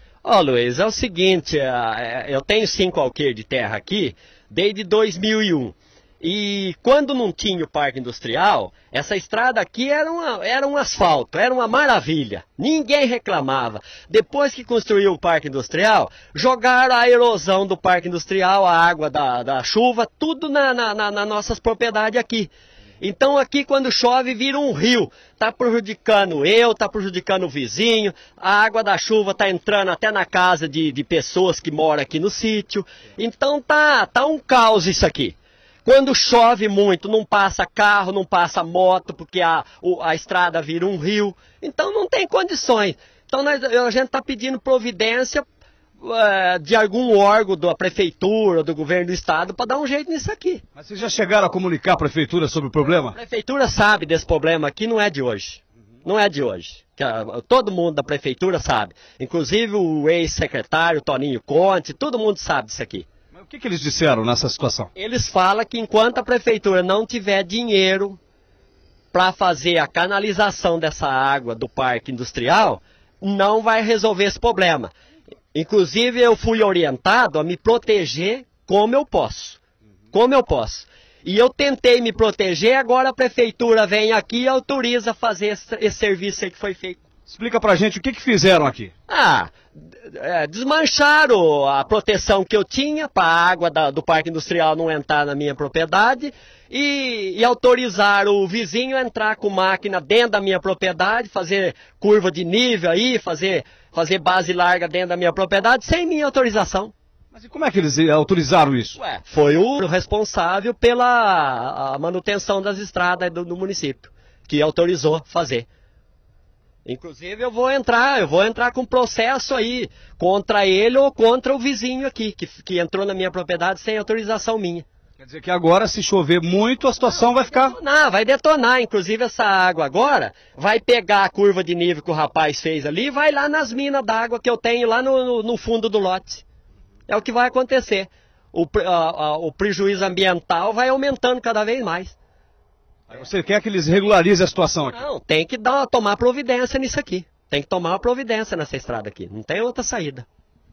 Ó oh, Luiz, é o seguinte, é, é, eu tenho cinco alqueires de terra aqui desde 2001. E quando não tinha o parque industrial, essa estrada aqui era, uma, era um asfalto, era uma maravilha. Ninguém reclamava. Depois que construiu o parque industrial, jogaram a erosão do parque industrial, a água da, da chuva, tudo na, na, na, nas nossas propriedades aqui. Então aqui quando chove vira um rio. Está prejudicando eu, está prejudicando o vizinho. A água da chuva está entrando até na casa de, de pessoas que moram aqui no sítio. Então tá, tá um caos isso aqui. Quando chove muito, não passa carro, não passa moto, porque a, a estrada vira um rio. Então não tem condições. Então nós, a gente está pedindo providência de algum órgão da prefeitura, do governo do estado, para dar um jeito nisso aqui. Mas vocês já chegaram a comunicar a prefeitura sobre o problema? A prefeitura sabe desse problema aqui, não é de hoje. Não é de hoje. Todo mundo da prefeitura sabe. Inclusive o ex-secretário Toninho Conte, todo mundo sabe disso aqui. Mas o que, que eles disseram nessa situação? Eles falam que enquanto a prefeitura não tiver dinheiro para fazer a canalização dessa água do parque industrial, não vai resolver esse problema. Inclusive, eu fui orientado a me proteger como eu posso. Como eu posso. E eu tentei me proteger, agora a prefeitura vem aqui e autoriza fazer esse, esse serviço que foi feito. Explica pra gente o que, que fizeram aqui. Ah, é, desmancharam a proteção que eu tinha para a água da, do parque industrial não entrar na minha propriedade e, e autorizaram o vizinho a entrar com máquina dentro da minha propriedade, fazer curva de nível aí, fazer, fazer base larga dentro da minha propriedade sem minha autorização. Mas e como é que eles autorizaram isso? Ué, foi o responsável pela manutenção das estradas do, do município, que autorizou fazer. Inclusive eu vou entrar, eu vou entrar com processo aí contra ele ou contra o vizinho aqui, que, que entrou na minha propriedade sem autorização minha. Quer dizer que agora, se chover muito, a situação Não, vai, vai ficar. Detonar, vai detonar. Inclusive, essa água agora vai pegar a curva de nível que o rapaz fez ali e vai lá nas minas d'água que eu tenho lá no, no, no, fundo do lote. É o que vai acontecer. O, a, a, o prejuízo ambiental vai aumentando cada vez mais. Você quer que eles regularizem a situação aqui? Não, tem que dar, tomar providência nisso aqui. Tem que tomar uma providência nessa estrada aqui. Não tem outra saída.